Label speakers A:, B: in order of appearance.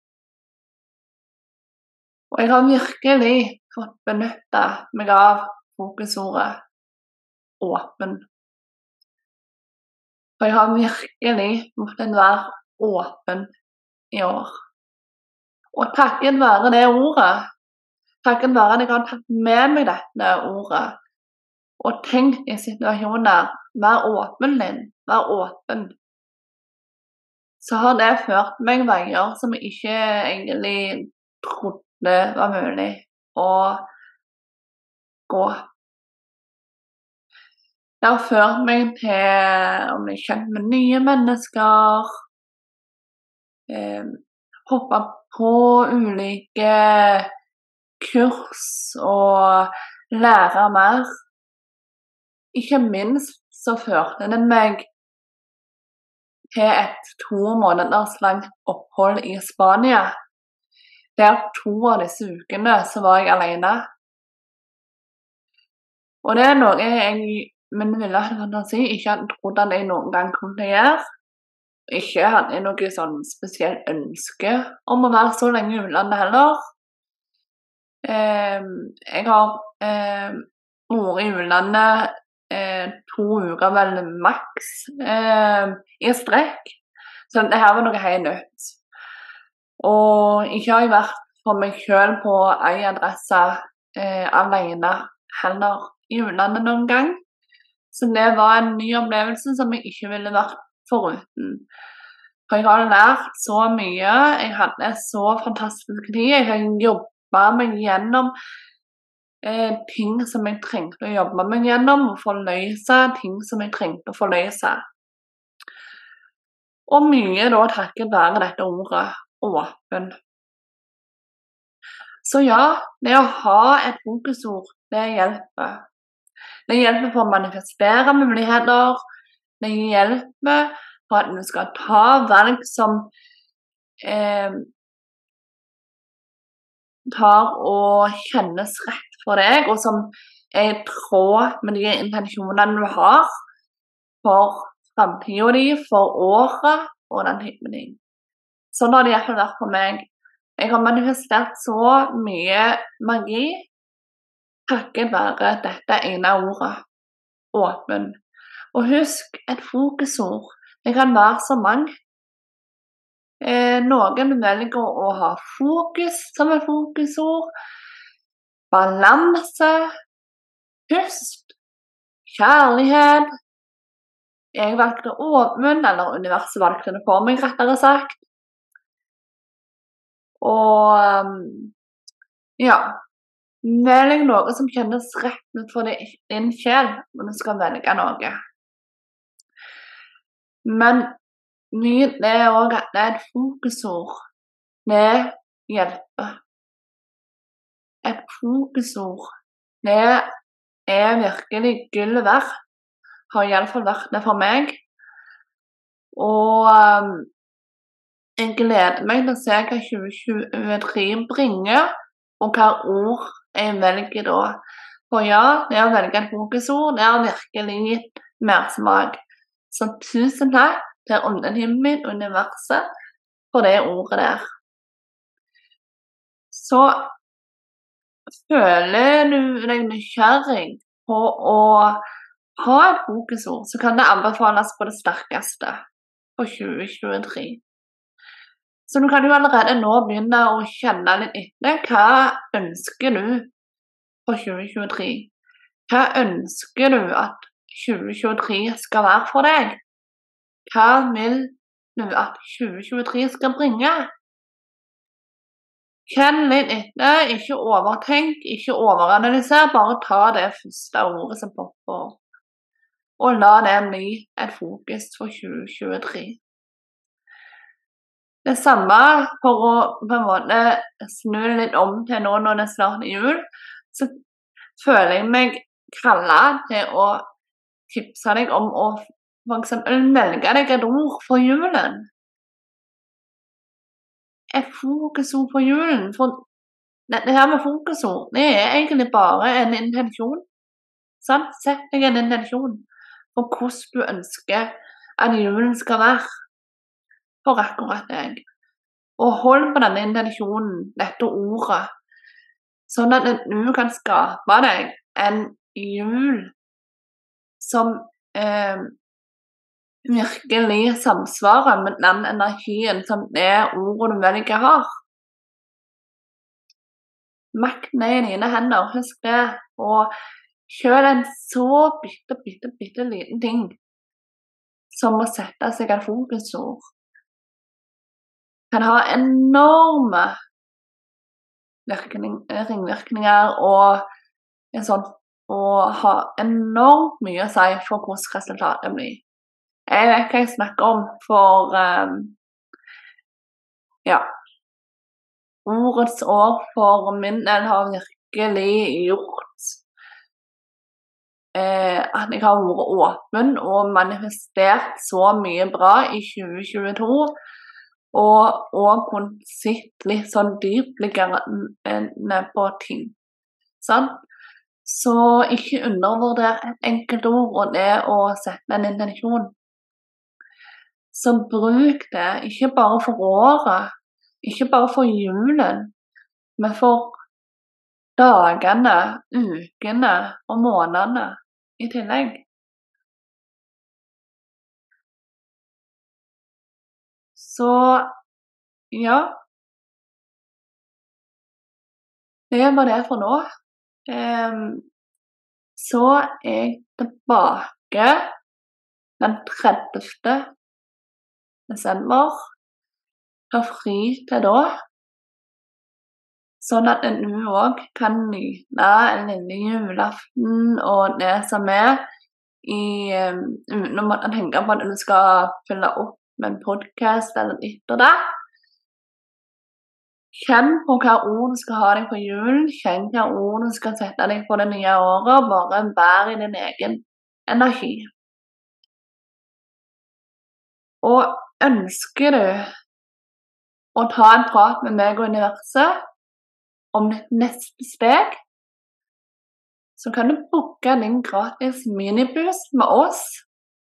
A: Og jeg har virkelig fått benytte meg av fokusordet åpen. For jeg har virkelig måttet være åpen i år. Og takket være det ordet, takket være at jeg har tatt med meg dette ordet og tenkt i situasjoner Vær åpen, Linn. Vær åpen. Så har det ført meg veier som jeg ikke egentlig trodde var mulig å gå. Det har ført meg til å bli kjent med nye mennesker. Eh, Hoppe på ulike kurs og lære mer. Ikke minst så førte det meg til et to måneders langt opphold i Spania. Der to av disse ukene så var jeg alene. Og det er noe jeg men ville fantasi ikke hadde trodd at jeg noen gang kom til å gjøre. Ikke hadde jeg noe sånn spesielt ønske om å være så lenge i utlandet heller. Eh, jeg har eh, vært i utlandet eh, to uker vel maks eh, i strekk. Så det her var noe helt nytt. Og ikke har jeg vært for meg sjøl på ei adresse eh, alene heller i utlandet noen gang. Så det var en ny opplevelse som jeg ikke ville vært foruten. For jeg har lært så mye. Jeg hadde så fantastisk tid. Jeg har jobba meg gjennom eh, ting som jeg trengte å jobbe meg gjennom, og forløse ting som jeg trengte å forløse. Og mye da takket være dette ordet åpen. Så ja, det å ha et fokusord, det hjelper. Det hjelper for å manifestere muligheter. Det hjelper for at du skal ta valg som eh, tar og kjennes rett for deg, og som er i tråd med de intensjonene du har for framtida di, for året og den typen ting. Sånn har det iallfall vært for meg. Jeg har manifestert så mye magi takket være dette ene ordet åpen. Og husk, et fokusord det kan være så mange. Eh, noen velger å ha fokus som et fokusord. Balanse, pust, kjærlighet. Jeg valgte åpen, eller universet valgte det for meg, rettere sagt. Og um, ja Velg noe som kjennes rett ut for din sjel når du skal velge noe. Men mye er òg at det er et fokusord. Det hjelper. Et fokusord. Det er virkelig gull verdt. Har iallfall vært det for meg. Og um, jeg gleder meg til å se hva 2023 bringer, og hva ord jeg velger da. For ja, det å velge et fokusord, det har virkelig gitt mersmak. Så tusen takk til åndehimmelen, himmel, universet, for det ordet der. Så føler du deg nysgjerrig på å ha et fokusord, så kan det anbefales på det sterkeste for 2023. Så du kan jo allerede nå begynne å kjenne litt etter. Hva ønsker du for 2023? Hva ønsker du at 2023 skal være for deg? Hva vil du at 2023 skal bringe? Kjenn litt etter, ikke overtenk, ikke overanalyser. Bare ta det første ordet som popper og la det bli et fokus for 2023. Det samme for å på en måte snu litt om til nå når det snart er jul, så føler jeg meg kalla til å tipse deg om å f.eks. velge deg et ord for julen. Et fokusord for julen. For dette her med fokusord, det er egentlig bare en intensjon. Sant? Sett deg en intensjon for hvordan du ønsker at julen skal være for akkurat deg. Og hold på denne intensjonen, dette ordet, sånn at du kan skape deg en jul som eh, virkelig samsvarer med den energien som det ordet du velger har. Makten er i dine hender, husk det. Og selv en så bitte, bitte, bitte liten ting som å sette seg et fokusord kan ha enorme ringvirkninger og sånn og ha enormt mye å si for hvordan resultatet blir. Jeg vet hva jeg snakker om, for um, ja Årets år for min del har virkelig gjort eh, at jeg har vært åpen og manifestert så mye bra i 2022 og òg kunne sett litt sånn dypliggende på ting. Sånn? Så ikke undervurder et enkelt ord og det å sette en intensjon. Så bruk det, ikke bare for året, ikke bare for julen, men for dagene, ukene og månedene i tillegg. Så ja. Det var det for nå. Um, så er jeg tilbake den 30. desember. Har fri til da. Sånn at du òg kan nyte en lille julaften og det som er, um, uten å måtte tenke på at du skal fylle opp med en podkast eller etter det. Kjenn på hva ord du skal ha deg på julen. Kjenn hva ord du skal sette deg på det nye året. Bare vær i din egen energi. Og ønsker du å ta en prat med meg og universet om ditt neste steg, så kan du booke din gratis minibus med oss